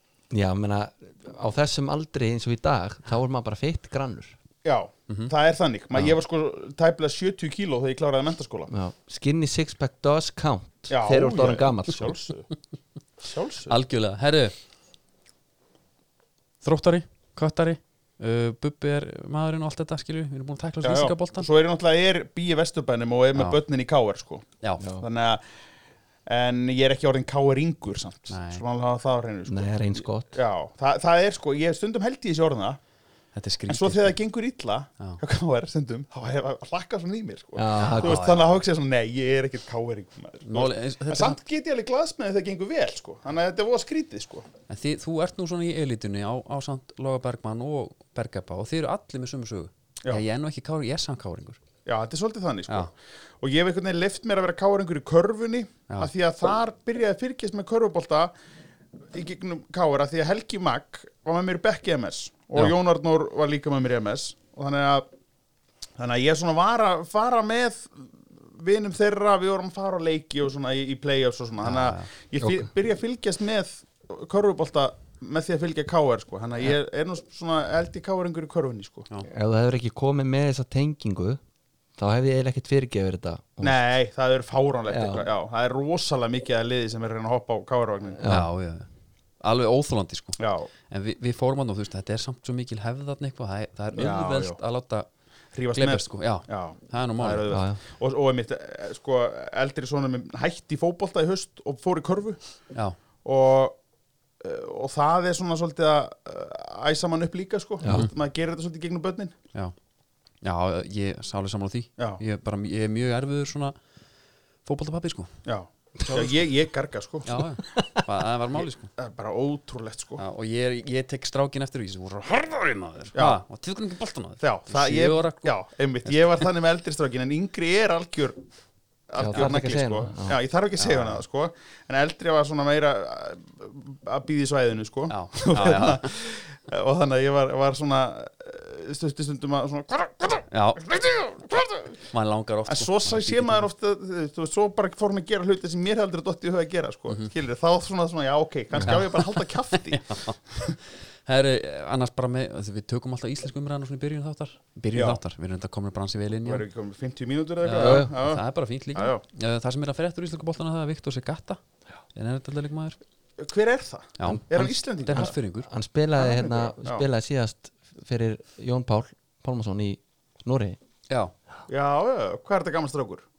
Já, menna, á þessum aldri eins og í dag Þá er maður bara feitt grannur Já, Mhm. það er þannig Ma, Ég var sko tæplega 70 kíló þegar ég kláraði mentaskóla já. Skinny sixpack does count Já, Þeir eru orðan ég- gamall sko. Sjálfsög Sjálfsög algjörlega, herru þróttari, köttari uh, bubbi er maðurinn og allt þetta skilju, við erum búin að tækla þessu lýsingaboltan Svo er ég náttúrulega er býi vesturbænum og er með Já. börnin í káar sko já, Þannig að En ég er ekki orðin káaringur samt Nei. Svo alveg hafa það á hreinu sko Nei, það er eins gott Já, það, það er sko, ég stundum held í þessi orðina þetta er En skrítið svo þegar það gengur illa Já. hjá káar stundum, þá hef að hlakka svona í mér sko Já, það er Þú veist, gott þannig að hugsa ég svona, nei, ég er ekkert káaringur maður sko. Máli, eins, En þetta, samt get ég alveg glaðs með þegar það gengur vel sko Þannig að þetta er voða skrítið sko en þið, þú ert nú svona í elitunni á, á samt Loga Bergmann og Bergabba og þið eru allir með sömu sögu Já. já. ég er nú ekki káringur, ég er samt káringur Já, þetta er svolítið þannig sko. Já. og ég hef einhvern veginn leift mér að vera káringur í körfunni Já. af því að þar byrjaði fyrkist með körfubolta í gegnum kára því að Helgi Magg var með mér í bekk í MS og Já. Jón Arnór var líka með mér í MS og þannig að, þannig að ég svona var að fara með vinum þeirra, við vorum að fara á leiki og svona í, í play-offs og svona þannig að ég fyr, byrja að fylgjast með körfubolta með því að fylgja káar sko. þannig að ég er nú svona eldi káringur í körfunni sko. Ef þú hefur ekki komið með þessa tengingu Þá hefði ég eiginlega ekkert fyrirgefur þetta Og- Nei, það er fáránlegt Já. eitthvað, já, það er rosalega mikið að liði sem er að reyna að hoppa á káarvagnin já. Já, alveg óþólandi sko Já, en við, við fórum að þú veist, þetta er samt svo mikil hefðarn eitthvað, það er, það er Já, auðvelst já. að láta Hrífast með. gleipast sko, já, það er nú það er máli Já, já. auðvitað Og, og einmitt, eh, sko, eldri svona minn hætti í fótbolta í haust og fór í körfu já, og eh, og það er svona svolítið að eh, æsa mann upp líka sko Já. maður gerir þetta svolítið gegnum börnin já, já ég sálega saman á því Já. ég er, bara, ég er mjög erfiður svona fótboltapappi sko já, já ég, ég garga sko já, já. Ba- það var máli sko það er bara ótrúlegt sko já, og ég, ég tek strákin eftir því sem voru harðarinn á þér Já. Ha, og tilgjum ekki boltan á þér Já, það Sjö ég, ára, sko. já, einmitt, ég var þannig með eldri strákin en yngri er algjör þarf algjör ekki að nagli segja sko hana, já. já, ég þarf ekki að segja hana það sko en eldri var svona meira uh, að býði svæðinu sko Já, og, já, já. þannig, og þannig að ég var, var svona stötti stundum að svona "Hvarra, hvarra, já, hvarra, hvarra?" maður langar oft sko. en svo maður Sko, sæ- sé býtur- maður ofta þú veist, svo bara fór hann að gera hluti sem mér heldur að dotti í huga að gera sko, Mhm. mm þá svona svona, já ok, kannski á ég bara að halda kjafti Herri, eh, annars bara með, við tökum alltaf íslensku umræðan og svona í byrjun þáttar byrjun Já. þáttar, við erum þetta komin að bransi vel inn já. var ekki komin 50 mínútur Já, eða já. eitthvað já, já. það er bara fínt líka Já, Eh, það sem er að fyrir eftir íslensku boltana það er Viktor Segata en er þetta leik maður hver er það? já, er hann þetta Íslendingur? er hans fyrringur hann spilaði, Já, hérna, já. spilaði síðast fyrir Jón Pál Pálmason í Noregi já, já, já, hvað er þetta gammal strákur?